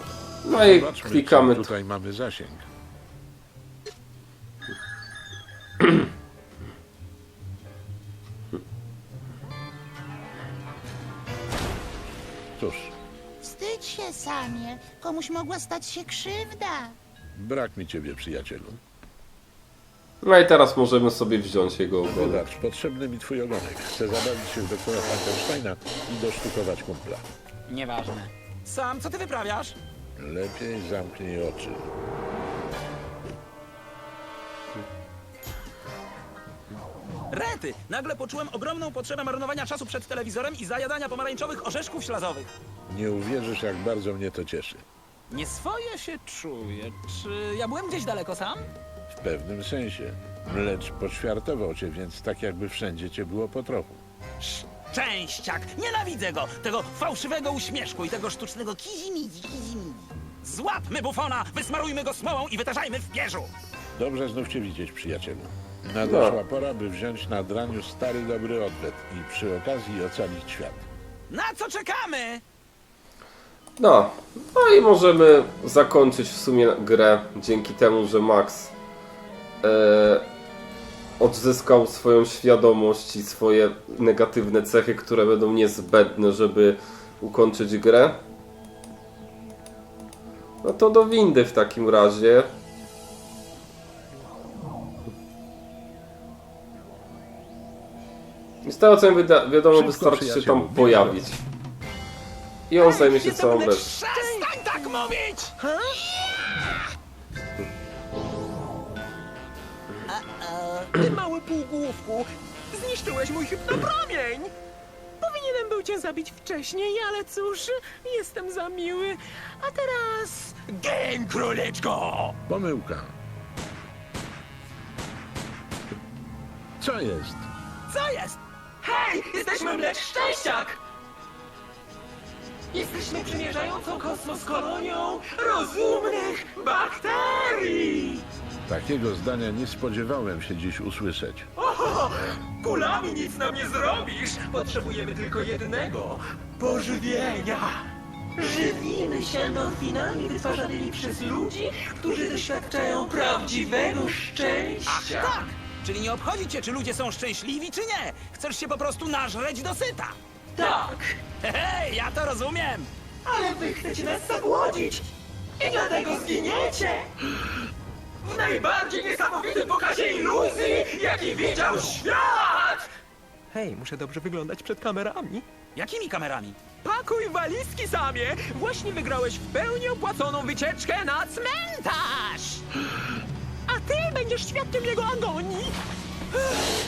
No i Zobaczmy, klikamy. tutaj mamy zasięg. Cóż, Wstydź się, Samie. Komuś mogła stać się krzywda. brak mi ciebie, przyjacielu. No i teraz możemy sobie wziąć jego ogonek. Wybacz, potrzebny mi twój ogonek. Chcę zabawić się w doktora Frankensteina i dosztukować kumpla. Nieważne. Sam, co ty wyprawiasz? Lepiej zamknij oczy. Rety! Nagle poczułem ogromną potrzebę marnowania czasu przed telewizorem i zajadania pomarańczowych orzeszków ślazowych. Nie uwierzysz, jak bardzo mnie to cieszy. Nie swoje się czuję. Czy ja byłem gdzieś daleko sam? W pewnym sensie. Mlecz poćwiartował cię, więc tak jakby wszędzie cię było po trochu. Szczęściak! Nienawidzę go! Tego fałszywego uśmieszku i tego sztucznego Kizimidzi, kizimidzi. Złapmy bufona, wysmarujmy go smołą i wytarzajmy w pierzu! Dobrze znów cię widzieć, przyjacielu. Nadeszła pora, by wziąć na draniu stary dobry odwet i przy okazji ocalić świat. Na co czekamy? No, no i możemy zakończyć w sumie grę dzięki temu, że Max odzyskał swoją świadomość i swoje negatywne cechy, które będą niezbędne, żeby ukończyć grę. No to do windy w takim razie. I z tego co mi wyda- wiadomo, Szybko, wystarczy się tam pojawić. I on zajmie się całą resztą. Przestań tak mówić! Ty mały półgłówku, zniszczyłeś mój hypnopromień! Powinienem był cię zabić wcześniej, ale cóż, jestem za miły. A teraz... Geń, króleczko! Pomyłka. Co jest? Co jest? Hej, jesteśmy Mlecz Szczęściak! Jesteśmy przymierzającą kosmos kolonią rozumnych bakterii! Takiego zdania nie spodziewałem się dziś usłyszeć. Oho, kulami nic nam nie zrobisz! Potrzebujemy tylko jednego pożywienia! Żywimy się endorfinami wytwarzanymi przez ludzi, którzy doświadczają prawdziwego Ach szczęścia. tak! Czyli nie obchodzi cię, czy ludzie są szczęśliwi, czy nie. Chcesz się po prostu nażreć dosyta. Tak, Hej, ja to rozumiem. ale wy chcecie nas zabłodzić i dlatego zginiecie! W najbardziej niesamowitym pokazie iluzji, jaki widział świat! Hej, muszę dobrze wyglądać przed kamerami. Jakimi kamerami? Pakuj walizki samie! Właśnie wygrałeś w pełni opłaconą wycieczkę na cmentarz! A ty będziesz świadkiem jego agonii!